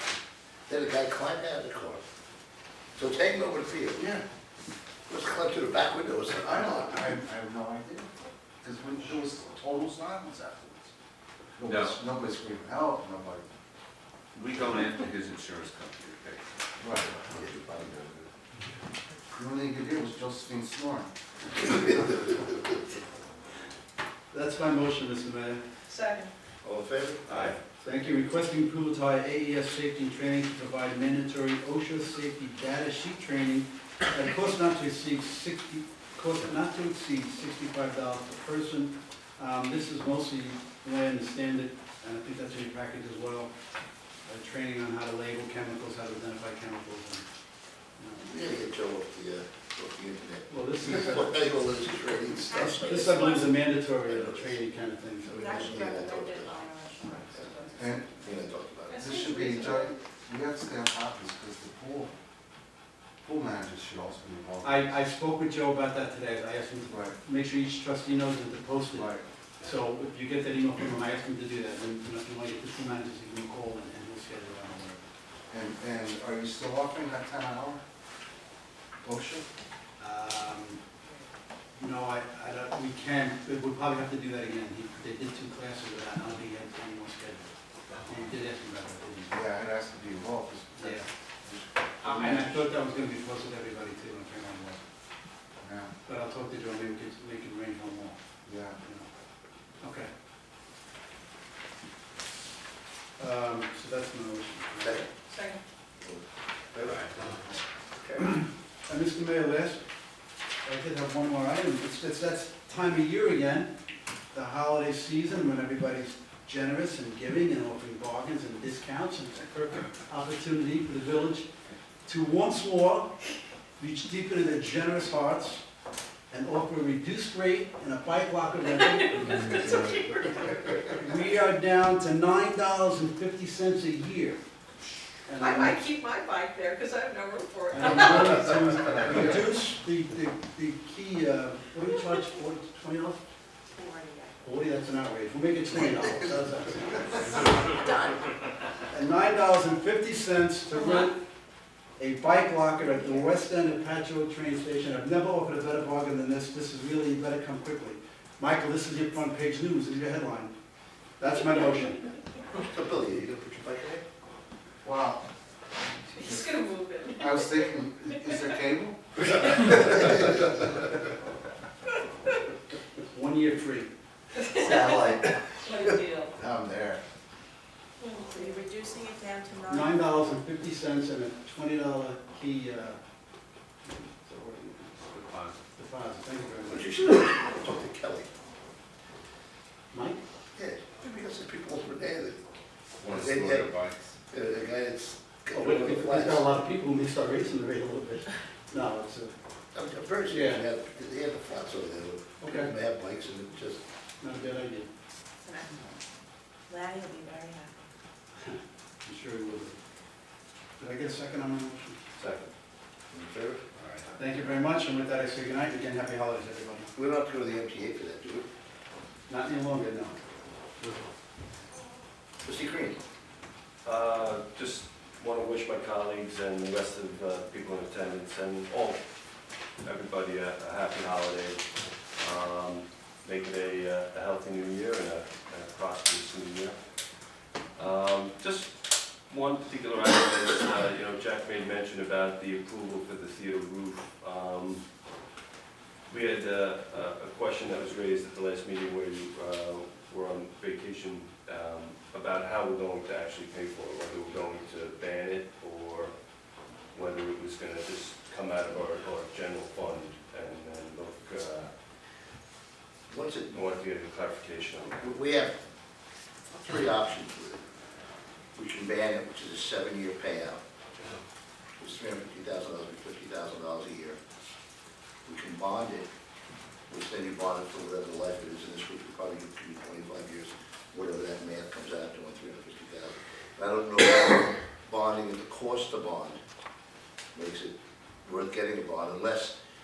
Then the guy climbed out of the car. So take him over the field. Yeah, Let's climb through the back window or something. I don't, I, I have no idea, because when, there was total silence afterwards. Nobody, nobody screamed help, nobody. We go after his insurance company, okay? Right. The only thing you could hear was Josephine snoring. That's my motion, Mr. Mayor. Second. All in favor? Aye. Thank you. Requesting approval to hire AES Safety and Training to provide mandatory OSHA safety data sheet training at a cost not to exceed sixty, cost not to exceed sixty-five dollars per person. Um, this is mostly, the way I understand it, and I think that's in your package as well, uh, training on how to label chemicals, how to identify chemicals. and, We gotta get Joe off the, uh, off the internet. you know. Well, this is, What the hell is this trading stuff? Actually, this I believe is a mandatory uh, training kind of thing, so. It's actually recommended by our insurance. And uh, Me and I talked about it. this should be, done- we have to stay on top of this, because the pool, pool managers should also be involved. I, I spoke with Joe about that today, I asked him to Right, make sure each trustee knows that to post it. right. So if you get that email from him, I ask him to do that, and you know, if you want to get the two managers, you can call and and we'll schedule it out. And, and are you still offering that ten hour? OSHA? Um, No, I, I don't, we can, but we'll probably have to do that again. He- They did two classes with that, I don't think he had any more scheduled. He did ask me about it, didn't he? Yeah, it has to be involved. 'cause that's- Yeah. And I thought that was gonna be posted to everybody too, and turn on what, Yeah, but I'll talk to Joe, maybe we can, we can arrange one more, yeah. you know. Okay. Um, so that's my motion. Second. Second. Uh, Mr. Mayor, last, I did have one more item, it's, it's that time of year again, the holiday season, when everybody's generous and giving and offering bargains and discounts, and it's a perfect opportunity for the village to once more reach deep into their generous hearts and offer a reduced rate and a bike locker rental. We are down to nine dollars and fifty cents a year. And I I'm- might keep my bike there because I have no room for it. and I'm going to reduce the, the, the key, uh, what do you charge, forty, twenty dollars? Forty, that's an outrage, we'll make it twenty dollars, how's that? And nine dollars and fifty cents to rent a bike locker at the west end of Patchogue train station. I've never offered a better bargain than this, this is really, you better come quickly. Michael, this is your front page news, this is your headline. That's my motion. So Billy, are you gonna put your bike in? Wow, He's gonna move it. I was thinking, is there cable? One year free. Satellite. What a deal. Down there. So you're reducing it down to nine? nine dollars and fifty cents and a twenty dollar key, uh, so what- deposit, thank you very But you much. should talk to Kelly. Mike? Yeah, because the people over there, the, Want to They- slow they- their bikes? the the guy that's. Oh, wait, we've got a lot of people, who may start raising the rate a little bit. No, it's a, I'm I'm very sure they Yeah. have, they have the flats over there. Okay. They have bikes and it just, not a bad idea, Larry will be very happy. I'm sure we will. Did I get a second on my motion? second. In favor? Thank you very much, and with that, I say good night, again, happy holidays, everybody. We don't have to go to the MTA for that, do we? Not any longer, no. Trustee Green? Uh, Just want to wish my colleagues and the rest of uh, the people in attendance and all, everybody a a happy holiday. Um, Make it a uh, a healthy new year and a and a prosperous new year. Um, Just one particular item is, uh, you know, Jack made mention about the approval for the theater roof. Um, We had uh, a a question that was raised at the last meeting where you uh, were on vacation um, about how we're going to actually pay for it, whether we're going to ban it or whether it was gonna just come out of our, our general fund and then look, uh, What's it, I wanted to get a clarification on that. We- We have three options with it. We can ban it, which is a seven-year payout. It's three hundred fifty thousand dollars, fifty thousand dollars a year. We can bond it, which then you bond it for whatever the life it is in this group, it probably could be twenty-five years, whatever that math comes out to, on three hundred fifty thousand. I don't know if bonding at the cost of bond makes it worth getting a bond unless,